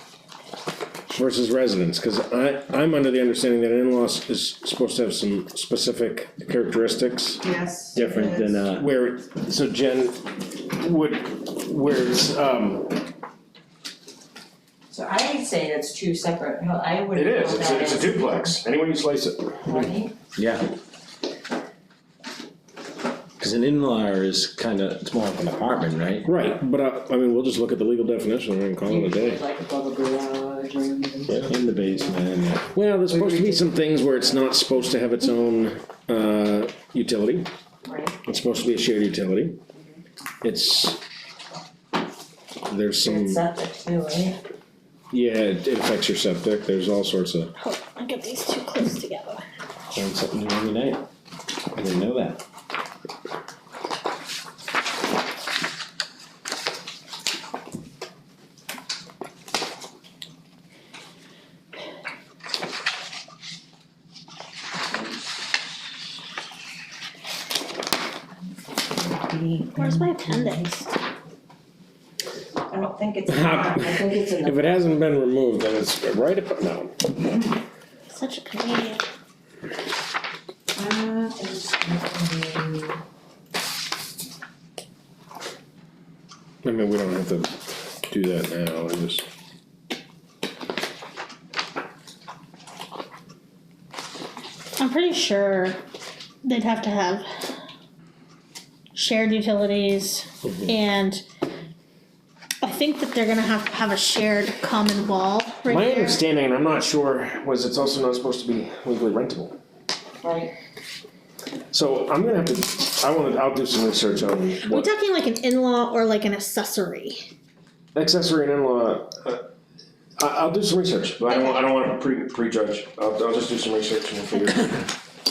Versus residence, cause I, I'm under the understanding that an in-law is supposed to have some specific characteristics. Yes. Different than, uh, Where, so Jen, would, where's, um. So I would say that's two separate, no, I would. It is, it's, a- it's a duplex, any way you slice it. Right? yeah. Cause an in-law is kinda, it's more of an apartment, right? Right, but uh, I, I mean, we'll just look at the legal definition and call Oh, it a Maybe day. Like above a uh, garage or even- In the basement, and the- Well, there's supposed to be some things where it's not supposed to have its own, uh, utility, right? it's supposed to be a shared utility. It's, there's some, It's up there too, right? yeah, it it affects your septic, there's all sorts of, Hold on, I'll get these two close together. learn something new every night. I didn't know that. Where's my appendix? I don't think it's, How- I think it's in if the, it hasn't been removed, then it's right up, no. Such a comedian. uh, it's in the, I mean, we don't have to do that now, I just. I'm pretty sure they'd have to have shared utilities and I think that they're gonna have to have a shared common wall right My there. understanding, and I'm not sure, was it's also not supposed to be legally rentable. right, So I'm gonna have to, I wanna, I'll do some research on Are we what talking like an in-law or like an accessory? accessory and in-law. uh, I, I'll do some research, but I don't, I don't wanna pre, prejudge, I'll, I'll just do some research and we'll figure it out.